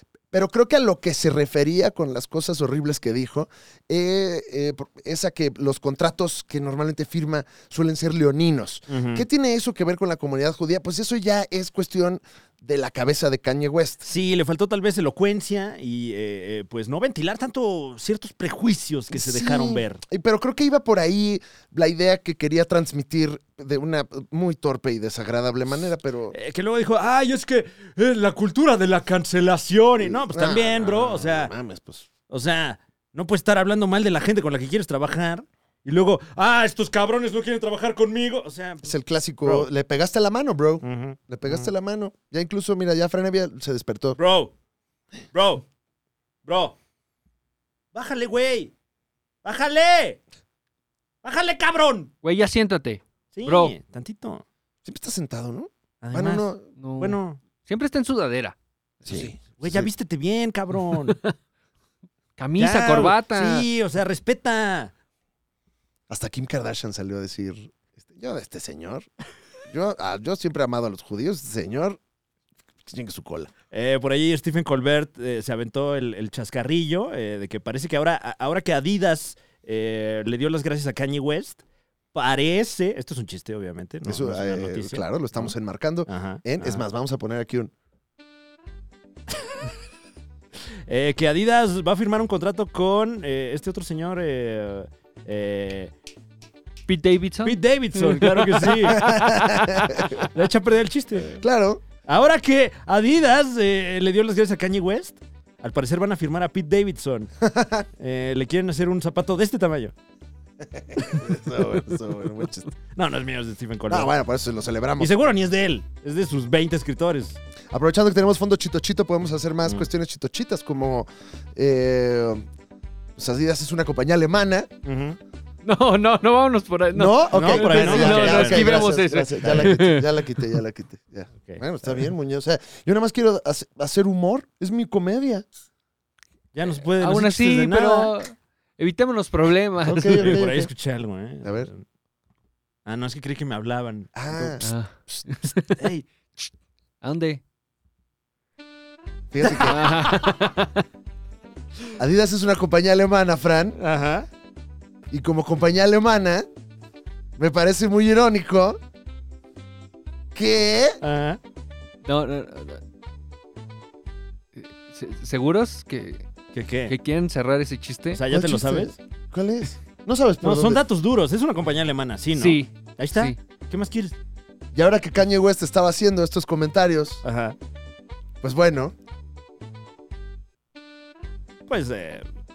pero creo que a lo que se refería con las cosas horribles que dijo eh, eh, por- es a que los contratos que normalmente firma suelen ser leoninos. ¿Qué tiene eso que ver con la comunidad judía? Pues eso ya es cuestión de la cabeza de Kanye West. Sí, le faltó tal vez elocuencia y eh, eh, pues no ventilar tanto ciertos prejuicios que se Sí. dejaron ver. Y- Pero creo que iba por ahí la idea que quería transmitir de una muy torpe y desagradable manera, pero... Eh, que luego dijo, ay, es que es la cultura de la cancelación. Y no, pues No, también, no, bro. no, O sea, no mames, pues. o sea, no puedes estar hablando mal de la gente con la que quieres trabajar. Y luego, ah, estos cabrones no quieren trabajar conmigo. O sea, Es el clásico, Bro. Mm. le pegaste la mano, bro. ujú, Le pegaste la mano. Ya incluso, mira, ya Franevia se despertó. bro, bro, bro. Bájale, güey. Bájale. Bájale, cabrón. Güey, ya siéntate. Sí, Bro. tantito. Siempre está sentado, ¿no? Además, bueno, no. No. bueno, Siempre está en sudadera. Sí. güey, ya Sí. vístete bien, cabrón. Camisa, Ya, corbata. Sí, o sea, respeta. Hasta Kim Kardashian salió a decir, este, yo de este señor, yo, ah, yo siempre he amado a los judíos, este señor, chingue su cola. Eh, por ahí Stephen Colbert eh, se aventó el, el chascarrillo eh, de que parece que ahora, a- ahora que Adidas eh, le dio las gracias a Kanye West, parece, esto es un chiste obviamente, no, Eso, no es una eh, noticia. claro, lo estamos enmarcando. Ajá, en- es ajá. más, vamos a poner aquí un... Eh, que Adidas va a firmar un contrato con eh, este otro señor, eh, eh, Pete Davidson. Pete Davidson, claro que sí. le echa a perder el chiste. Claro, Ahora que Adidas eh, le dio las gracias a Kanye West, al parecer van a firmar a Pete Davidson. Eh, le quieren hacer un zapato de este tamaño. eso, eso, bueno, buen chiste. No, no es mío, es de Stephen Colbert. No, bueno, por eso lo Y celebramos. seguro ni es de él, es de sus 20 escritores. Aprovechando que tenemos fondo chito chito, podemos hacer más Mm. cuestiones chito chitas como... eh, Pues Adidas es una compañía alemana. No, no, no vámonos por ahí. No. No, ok. No, por ahí no. Ya, No, ya, no, ok, esquivemos gracias, gracias. eso. Ya la quité, ya la quité, ya la quité. ya. Ok. Bueno, está bien, Muñoz. O sea, yo nada más quiero hace- hacer humor. Es mi comedia. Ya nos pueden Aún así, pero evitemos los problemas. Ok, Por ok, ahí ok. escuché algo, ¿eh? A ver. Ah, no, es que creí que me hablaban. Ah, Ah, Ey, ¿A dónde? fíjate que Ah, Adidas es una compañía alemana, Fran. Ajá. Y como compañía alemana, me parece muy irónico que Ajá. no, no, no, no. Se- ¿Seguros que, ¿Qué qué? que quieren cerrar ese chiste? O sea, ¿ya ¿Cuál te lo chiste? sabes? ¿Cuál es? No sabes por No, son dónde. datos duros. Es una compañía alemana, sí, ¿no? sí, Ahí está. sí. ¿Qué más quieres? Y ahora que Kanye West estaba haciendo estos comentarios, Ajá. pues bueno, Pues, eh,